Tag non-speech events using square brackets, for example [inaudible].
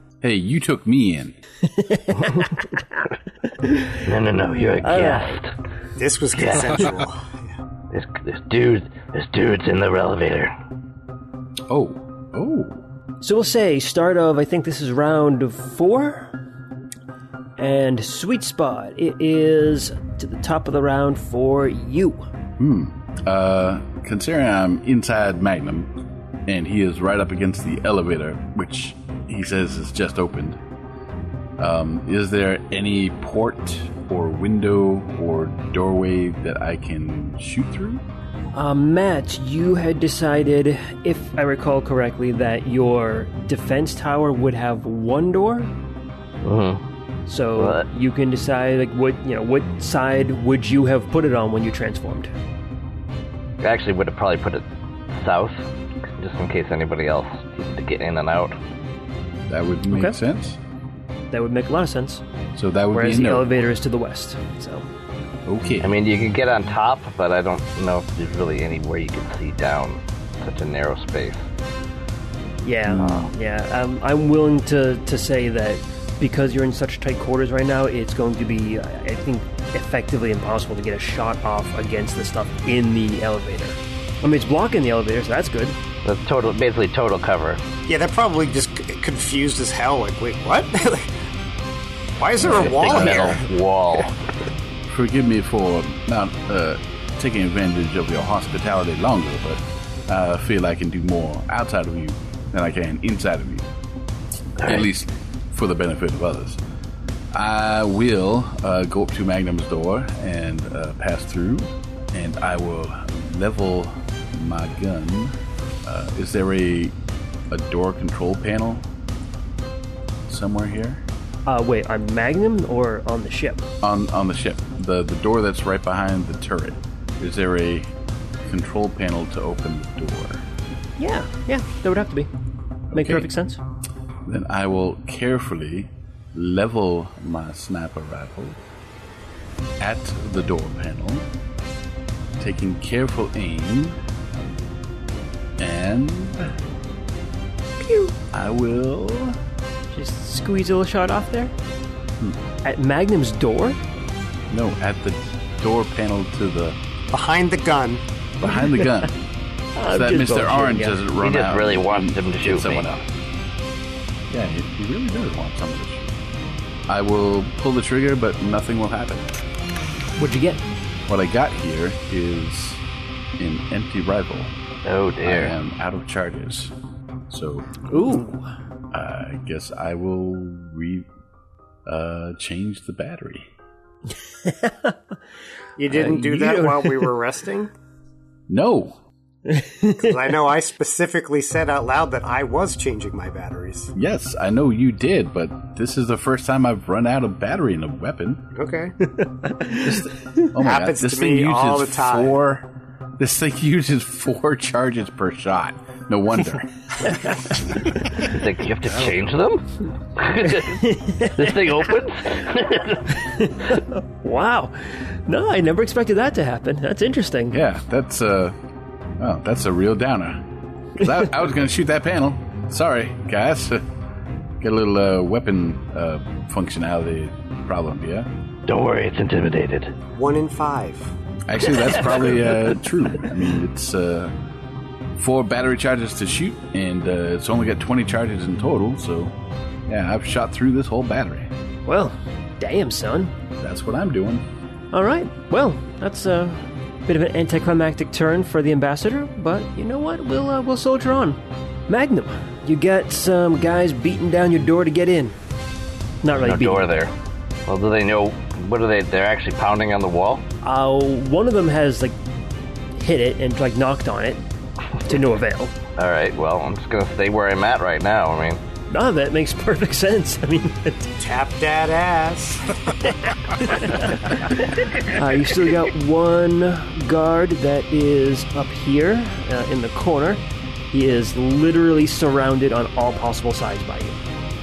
hey, you took me in. No, no, no. You're a right. guest. [laughs] this was [laughs] consensual. There's, there's dudes. There's dudes in the elevator. Oh, oh, So we'll say start of I think this is round four, and sweet spot it is to the top of the round for you. Uh, considering I'm inside Magnum, and he is right up against the elevator, which he says is just opened. Um, is there any port or window or doorway that I can shoot through? Uh, Matt, you had decided, if I recall correctly, that your defense tower would have one door. So Right. you can decide like what you know what side would you have put it on when you transformed. I actually would have probably put it south, just in case anybody else needed to get in and out. That would make Okay. sense. That would make a lot of sense. So that would Whereas be a the no. elevator is to the west. So Okay. I mean, you could get on top, but I don't know if there's really anywhere you can see down such a narrow space. Yeah, yeah. Um, I'm willing to, to say that because you're in such tight quarters right now, it's going to be, uh, I think, effectively impossible to get a shot off against the stuff in the elevator. I mean, it's blocking the elevator, so that's good. That's total, basically total cover. yeah, they're probably just c- confused as hell. Like, wait, what? [laughs] Like, Why is there a Big wall metal here? wall. Forgive me for not uh, taking advantage of your hospitality longer, but I feel I can do more outside of you than I can inside of you. At least for the benefit of others. I will uh, go up to Magnum's door and uh, pass through, and I will level my gun. Uh, is there a, a door control panel somewhere here? Uh, wait, on Magnum or on the ship? on on the ship the the door that's right behind the turret is there a control panel to open the door. Yeah, yeah, that would have to be. Make Okay. perfect sense. Then I will carefully level my sniper rifle at the door panel, taking careful aim, and I will. Just squeeze a little shot off there. Hmm. At Magnum's door? No, at the door panel to the Behind the gun. behind the [laughs] gun. so that just Mr. bullshit, Orange yeah. doesn't run just out. really and wants him to hit shoot me. someone else. Yeah, he, he really does want someone to shoot. I will pull the trigger, but nothing will happen. What'd you get? What I got here is an empty rifle. Oh I dear. am out of charges, so Ooh. I guess I will re uh, change the battery. You didn't do you that don't- while we were resting? No. 'Cause I know I specifically said out loud that I was changing my batteries. Yes, I know you did, but this is the first time I've run out of battery in a weapon. Okay. Oh my Happens god, this to thing me uses all the time. four. This thing [laughs] uses four charges per shot. No [laughs] wonder. Like, you have to change them? this thing opens? Wow. No, I never expected that to happen. That's interesting. yeah, that's uh, oh, that's a real downer. 'Cause I, I was gonna shoot that panel. Sorry, guys. [laughs] Got a little uh, weapon uh, functionality problem here. Don't worry, it's intimidated. One in five. Actually, [laughs] that's probably uh, true. I mean, it's uh, four battery charges to shoot, and uh, it's only got twenty charges in total. So, yeah, I've shot through this whole battery. Well, damn, son. That's what I'm doing. All right. Well, that's a bit of an anticlimactic turn for the ambassador, but you know what? We'll uh, we'll soldier on. Magnum, you got some guys beating down your door to get in. Not really No beating. door there. Well, do they know? What are they? They're actually pounding on the wall? Uh, one of them has like hit it and like knocked on it to no avail. Alright, well, I'm just gonna stay where I'm at right now. I mean, No, that makes [laughs] perfect sense. I mean, [laughs] it's- Tap that ass. uh, you still got one guard that is up here uh, in the corner. He is literally surrounded on all possible sides by you.